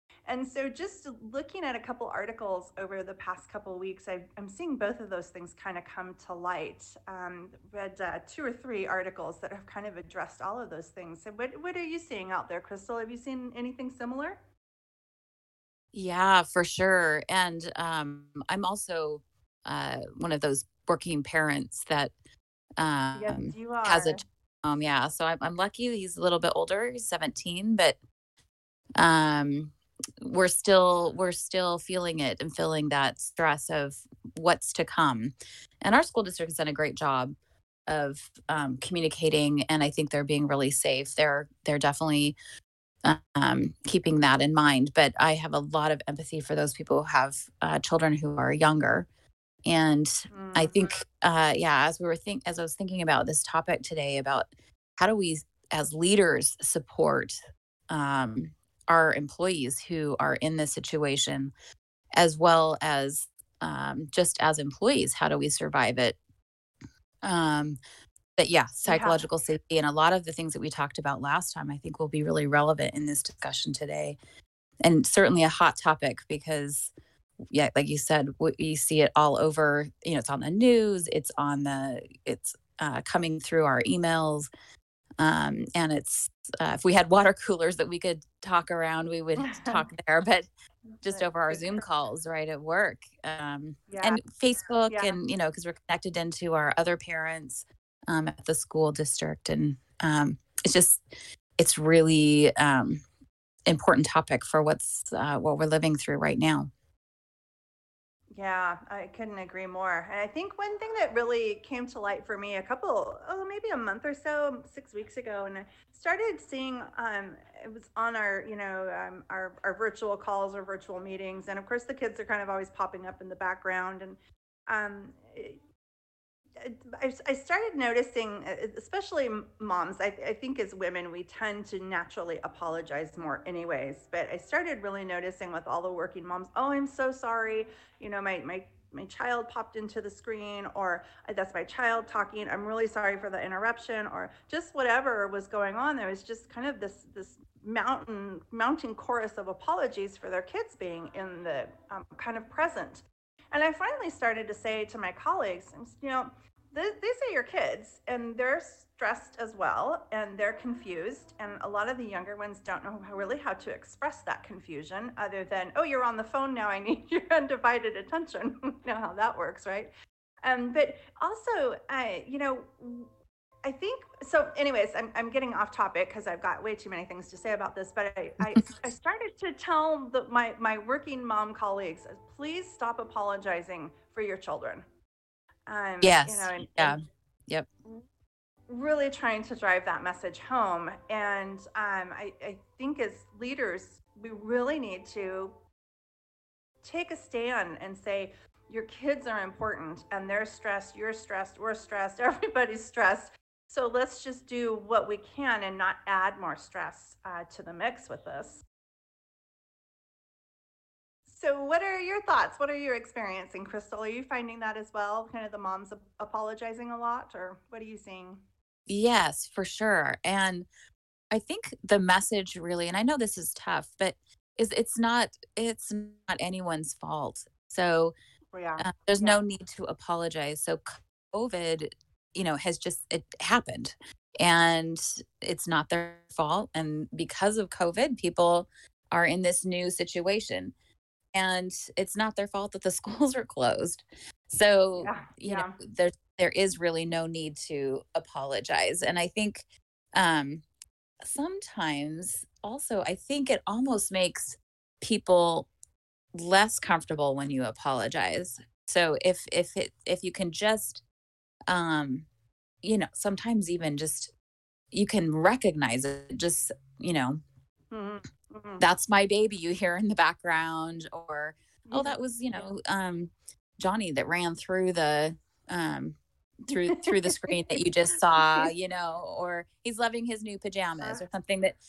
and so, just looking at a couple articles over the past couple weeks, i am seeing both of those things kind of come to light. Um, read uh, two or three articles that have kind of addressed all of those things. So, what what are you seeing out there, Crystal? Have you seen anything similar? Yeah, for sure. And um, I'm also uh, one of those working parents that um, yes, you are. has a um, yeah. So I'm, I'm lucky. He's a little bit older. He's 17, but um we're still we're still feeling it and feeling that stress of what's to come. And our school district has done a great job of um, communicating and i think they're being really safe. They're they're definitely um, keeping that in mind but i have a lot of empathy for those people who have uh, children who are younger. And mm-hmm. i think uh, yeah as we were think as i was thinking about this topic today about how do we as leaders support um, our employees who are in this situation, as well as um, just as employees, how do we survive it? Um, but yeah, psychological yeah. safety and a lot of the things that we talked about last time, I think will be really relevant in this discussion today. And certainly a hot topic because, yeah, like you said, we see it all over. You know, it's on the news, it's on the, it's uh, coming through our emails. Um, and it's uh, if we had water coolers that we could talk around, we would talk there. But just over our Zoom calls, right at work, um, yeah. and Facebook, yeah. and you know, because we're connected into our other parents um, at the school district, and um, it's just it's really um, important topic for what's uh, what we're living through right now. Yeah, I couldn't agree more. And I think one thing that really came to light for me a couple, oh, maybe a month or so, six weeks ago, and I started seeing, um, it was on our, you know, um, our, our virtual calls or virtual meetings. And of course, the kids are kind of always popping up in the background. And um, I, started noticing, uh, especially moms, I, I think as women, we tend to naturally apologize more, anyways. But I started really noticing with all the working moms, oh, I'm so sorry. You know, my, my, my child popped into the screen, or that's my child talking. I'm really sorry for the interruption, or just whatever was going on. There was just kind of this, this mountain, mounting chorus of apologies for their kids being in the um, kind of present. And I finally started to say to my colleagues, you know, th- these are your kids and they're stressed as well and they're confused. And a lot of the younger ones don't know how, really how to express that confusion other than, oh, you're on the phone now. I need your undivided attention. you know how that works, right? Um, but also, I, you know, I think so. Anyways, I'm, I'm getting off topic because I've got way too many things to say about this. But I, I, I started to tell the, my my working mom colleagues, please stop apologizing for your children. Um, yes. You know, and, yeah. And yep. Really trying to drive that message home, and um, I, I think as leaders, we really need to take a stand and say your kids are important and they're stressed you're stressed we're stressed everybody's stressed so let's just do what we can and not add more stress uh, to the mix with this. So, what are your thoughts? What are you experiencing, Crystal? Are you finding that as well? Kind of the moms apologizing a lot, or what are you seeing? Yes, for sure. And I think the message really, and I know this is tough, but is it's not it's not anyone's fault. So yeah. uh, there's yeah. no need to apologize. So COVID you know has just it happened and it's not their fault and because of covid people are in this new situation and it's not their fault that the schools are closed so yeah, you yeah. know there there is really no need to apologize and i think um sometimes also i think it almost makes people less comfortable when you apologize so if if it if you can just um you know sometimes even just you can recognize it just you know mm-hmm. Mm-hmm. that's my baby you hear in the background or oh that was you know um johnny that ran through the um through through the screen that you just saw you know or he's loving his new pajamas or something that,